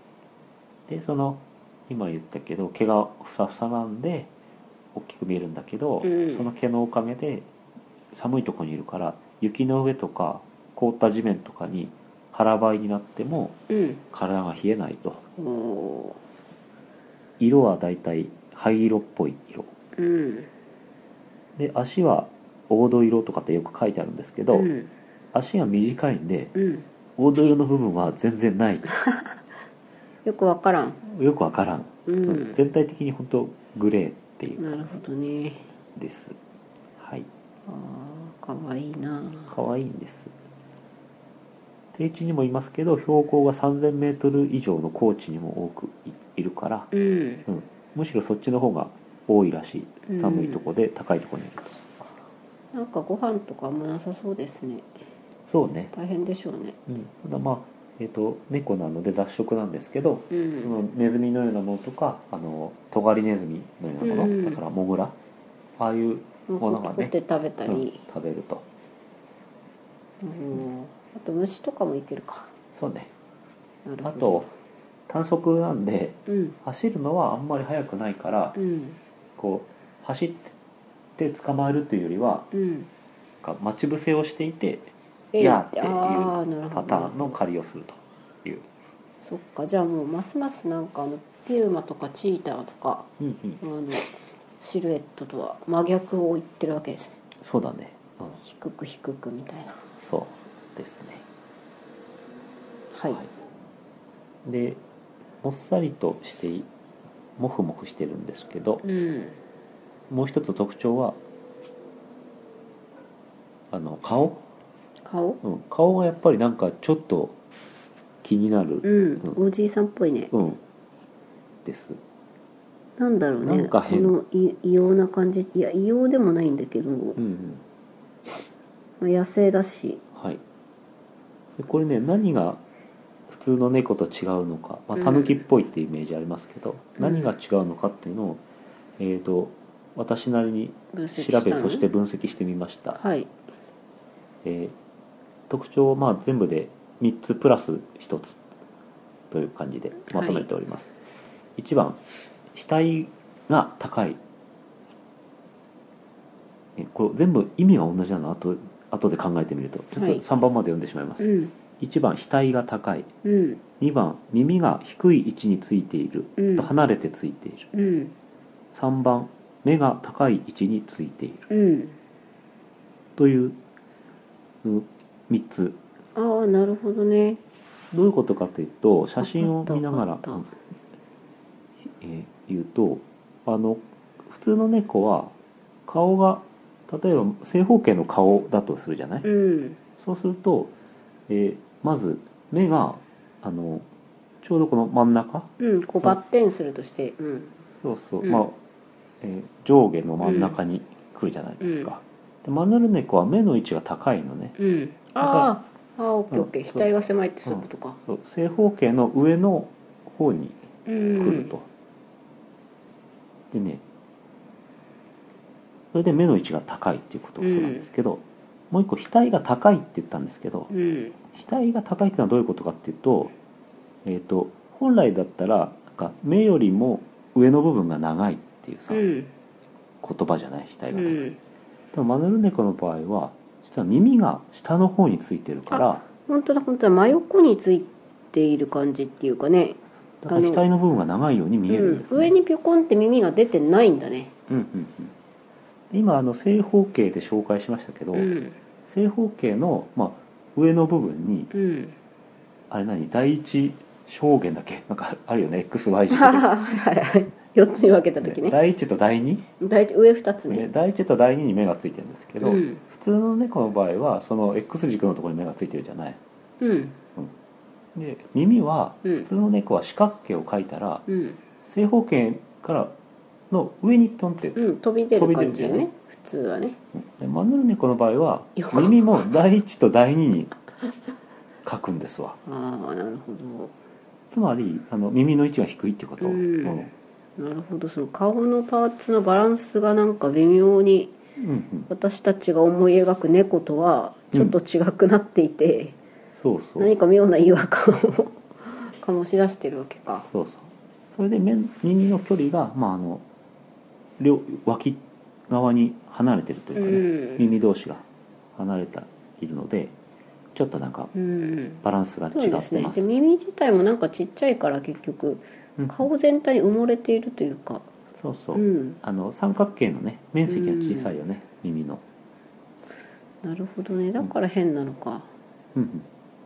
で、その、今言ったけど、毛がふさふさなんで、大きく見えるんだけど、うんその毛のおかげで、寒いとこにいるから、雪の上とか、凍った地面とかに腹ばいになっても、うん体が冷えないとおー色はだいたい灰色っぽい色うんで足は黄土色とかってよく書いてあるんですけど、うん足が短いんでうん黄土色の部分は全然ないよくわからんよくわからん、うん全体的に本当グレーっていうなるほどねですはいああかわいいな可愛いんです低地にもいますけど標高が3 0 0 0ル以上の高地にも多くいいるから、うんうん、むしろそっちの方が多いらしういん寒いとこで高いとこにいると、なんかご飯とかもなさそうですねそうね大変でしょうねうん、ただまあ、えー、と猫なので雑食なんですけど、うそんのネズミのようなものとかあのトガリネズミのようなもの、うんだからモグラああいうものもがう掘ねって食べたうんり、食べるとうんあと虫とかもいけるかそうねなるあほどと単足なんでうん走るのはあんまり速くないから、うんこう走って捕まえるというよりはうんなんか待ち伏せをしていて「えいやー」っていあーなるうほどパターンの狩りをするという、そっかじゃあもうますますなんかあのピューマとかチーターとかうんうんあ、のシルエットとは真逆を言ってるわけですねそうだね、うん、低く低くみたいなそうですねはい、はい、でもっさりとしていもふもふしてるんですけどうんもう一つ特徴はあの顔、顔うん、顔がやっぱりなんかちょっと気になうるん、うおじいさんっぽいねうん、ですなんだろうねなんか変このい異様な感じいや異様でもないんだけど、うん、うん、まあ野生だしはいでこれね何が普通の猫と違うのかまあうんタヌキっぽいってイメージありますけど、うん何が違うのかっていうのをえー、と私なりに分析した調のべそして分析してみました、はいえー特徴をまあ全部で3つプラス1つという感じでまとめております、1番死体が高いえこれ全部意味は同じなのあと後で考えてみるとちょっとはい3番まで読んでしまいます、うん1番死体が高いうん2番耳が低い位置についている、うん離れてついているうん3番目が高い位置についているうんという3つああなるほどねどういうことかというと写真を見ながわらかったわかっえー言うとあの普通の猫は顔が例えば正方形の顔だとするじゃない、うんそうすると、えーまず目があのちょうどこの真ん中うんこうバッテンするとしてうんそうそう、うんまあ、えー上下の真ん中に来るじゃないですか、でマヌルネコは目の位置が高いのねうんあーあーオッケーオッケうーん額が狭いってそういうことかそう正方形の上の方にう来るんと、でねそれで目の位置が高いっていうことをするんですけど、もう一個額が高いって言ったんですけど、うん額が高いってのはどういうことかっていうと,、えー、と本来だったらなんか目よりも上の部分が長いっていうさ、うん言葉じゃない額がう高い、でんもマヌルネコの場合は実は耳が下の方についてるから本当だ本当だ真横についている感じっていうかねだから額の部分が長いように見えるんです、うん、ね上にピョコンって耳が出てないんだねうんうんうんで今あの正方形で紹介しましたけど、うん正方形の、まあ、上の部分にうんあれ何第一象限だっけなんかあるよね XYG はいはいはい4つに分けた時でね第一と第二第一上2つでね第一と第二に目がついてるんですけど、うん普通の猫の場合はその X 軸のところに目がついてるじゃないうんで耳はうん普通の猫は四角形を描いたら、うん、正方形からの上にピョンって、うん、飛び出る感じ飛び出だよるねね普通はねでマヌルネコの場合は横耳も第一と第二に描くんですわああなるほどつまりあの耳の位置が低いってこと、うんうんなるほどその顔のパーツのバランスがなんか微妙にうんうん、私たちが思い描く猫とはちょっと違くなっていて、そうそう何か妙な違和感を 醸し出してるわけかそうそうそれで目耳の距離が、まあ、あの両脇側に離れてるというかね、うん耳同士が離れているのでちょっとなんかうんバランスがそう違ってでますすねで耳自体もなんかちっちゃいから結局うん顔全体に埋もれているというかそうそう、うんあの三角形のね面積が小さいよね、耳の、なるほどねだから変なのかうんうん、